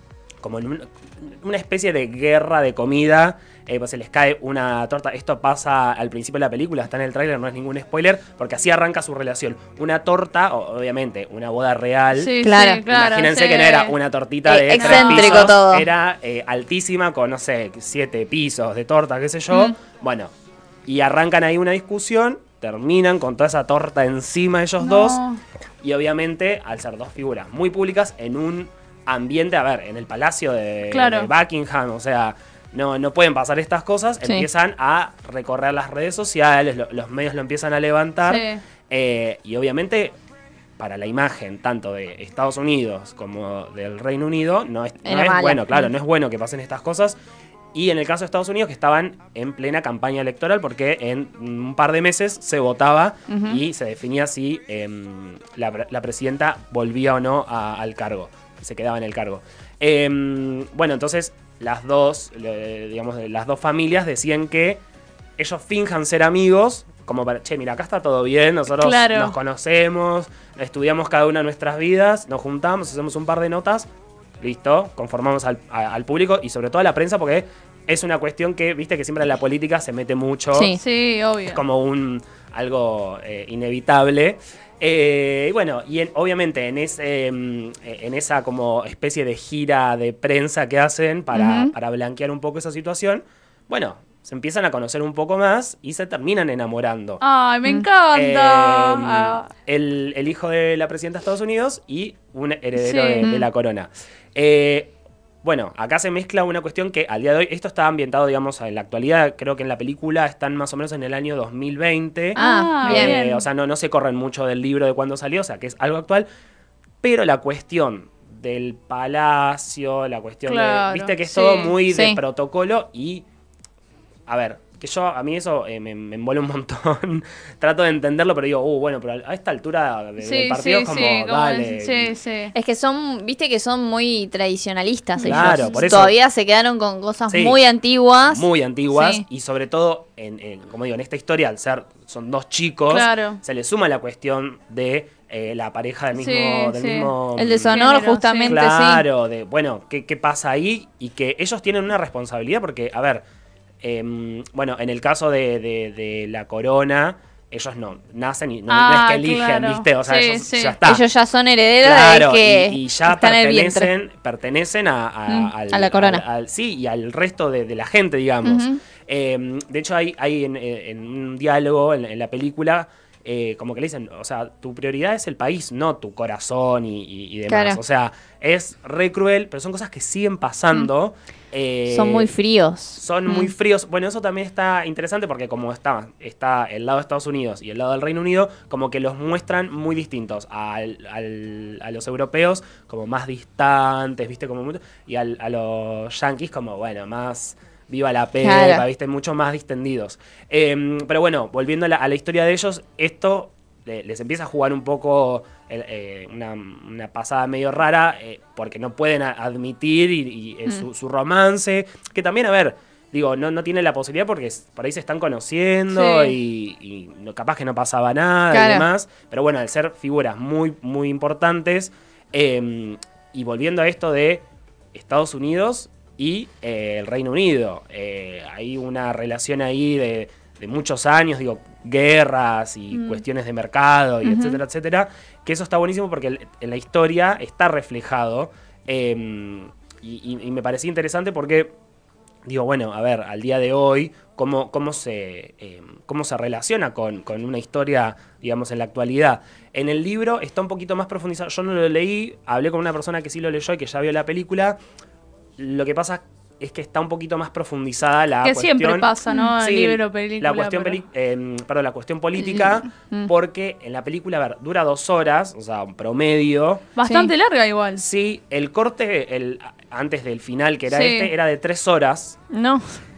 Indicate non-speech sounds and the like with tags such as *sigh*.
como en un- una especie de guerra de comida. eh, pues se les cae una torta. Esto pasa al principio de la película, está en el tráiler, no es ningún spoiler, porque así arranca su relación. Una torta, obviamente, una boda real. Sí, Claro. sí, claro. Imagínense sí. que no era una tortita Eh, de tres excéntrico pisos, todo. Era eh, altísima con, no sé, siete pisos de torta, qué sé yo. Mm. Bueno, y arrancan ahí una discusión, terminan con toda esa torta encima de ellos No. dos. Y obviamente, al ser dos figuras muy públicas, en un ambiente, a ver, en el palacio de, Claro. de Buckingham, o sea, no, no pueden pasar estas cosas, Sí. empiezan a recorrer las redes sociales, lo- los medios lo empiezan a levantar. Sí. Eh, y obviamente, para la imagen tanto de Estados Unidos como del Reino Unido, no es, no bueno, claro, Mm. no es bueno que pasen estas cosas. Y en el caso de Estados Unidos, que estaban en plena campaña electoral, porque en un par de meses se votaba y se definía si em, la, pre- la presidenta volvía o no a- al cargo, se quedaba en el cargo. Em, bueno, entonces las dos, le- digamos, las dos familias decían que ellos finjan ser amigos, como para, che, mira, acá está todo bien, nosotros Claro. nos conocemos, estudiamos cada una de nuestras vidas, nos juntamos, hacemos un par de notas, listo, conformamos al, a- al público y sobre todo a la prensa porque es una cuestión que, viste, que siempre en la política se mete mucho. Sí. Sí, obvio. Es como un algo eh, inevitable. Eh, y bueno, y en- obviamente en, ese, mm, en esa como especie de gira de prensa que hacen para, para blanquear un poco esa situación, bueno, se empiezan a conocer un poco más y se terminan enamorando. Ay, me Mm. encanta. Eh, Ah, el, el hijo de la presidenta de Estados Unidos y un heredero Sí. de, de Mm. la corona. Eh, bueno, acá se mezcla una cuestión que al día de hoy, esto está ambientado, digamos, en la actualidad, creo que en la película están más o menos en el año 2020. Ah, Ah, bien. o sea, no, no se corren mucho del libro de cuándo salió, o sea, que es algo actual. Pero la cuestión del palacio, la cuestión Claro, de. Viste que es sí. todo muy de protocolo y. A ver, que yo, a mí eso eh, me, me envuelve un montón. *laughs* Trato de entenderlo, pero digo, uh, bueno, pero a esta altura de- sí, del partido sí, es como, sí, dale. es- sí, sí. Es que son, viste que son muy tradicionalistas Claro, ellos. por eso- Todavía se quedaron con cosas Sí. muy antiguas. muy antiguas Sí. y sobre todo, en, en- como digo, en esta historia, al ser, son dos chicos, Claro. se le suma la cuestión de eh, la pareja del mismo... Sí, del sí. mismo El deshonor, Género, justamente, sí. Claro, de, bueno, ¿qué, qué pasa ahí? Y que ellos tienen una responsabilidad porque, a ver, em, bueno, en el caso de, de- de la corona, ellos no nacen y no, no Ah, es que eligen, claro. ¿viste? O sea, Sí, ellos sí. ya está. Ellos ya son herederos Claro, de que y, y ya están pertenecen, pertenecen a, a- Mm, al, a la corona. al- al- sí, y al resto de, de la gente, digamos. Eh, de hecho, hay, hay en, en un diálogo en, en la película, eh, como que le dicen, o sea, tu prioridad es el país, no tu corazón y, y- y demás. Claro. O sea, es re cruel, pero son cosas que siguen pasando. Eh, Mm. Son muy fríos. son Mm. muy fríos. Bueno, eso también está interesante porque como está, está el lado de Estados Unidos y el lado del Reino Unido, como que los muestran muy distintos al- al- a los europeos, como más distantes, ¿viste? Como muy- y al- a los yankees como, bueno, más viva la pepa, Claro. ¿viste? Mucho más distendidos. Em, pero bueno, volviendo a la, a la historia de ellos, esto le- les empieza a jugar un poco el- eh, una, una pasada medio rara eh, porque no pueden a- admitir y, y, Mm. su, su romance, que también, a ver, digo, no, no tiene la posibilidad porque por ahí se están conociendo y, y capaz que no pasaba nada Claro. y demás, pero bueno, al ser figuras muy, muy importantes, eh, y volviendo a esto de Estados Unidos y eh, el Reino Unido. Hay una relación ahí de, de muchos años, digo, guerras y Mm. cuestiones de mercado y etcétera, etcétera, que eso está buenísimo porque en la historia está reflejado eh, y, y- y me parecía interesante porque digo, bueno, a ver, al día de hoy, cómo, cómo, se, eh, cómo se relaciona con, con una historia, digamos, en la actualidad. En el libro está un poquito más profundizado. Yo no lo leí, hablé con una persona que sí lo leyó y que ya vio la película. Lo que pasa es que está un poquito más profundizada la que cuestión. siempre pasa, ¿no? Sí, Libro, película. la cuestión, pero- eh, perdón, la cuestión política, Mm. porque en la película, a ver, dura dos horas, o sea, un promedio. Bastante Sí. larga igual. Sí, el corte, el, antes del final, que era Sí. este, era de tres horas. No.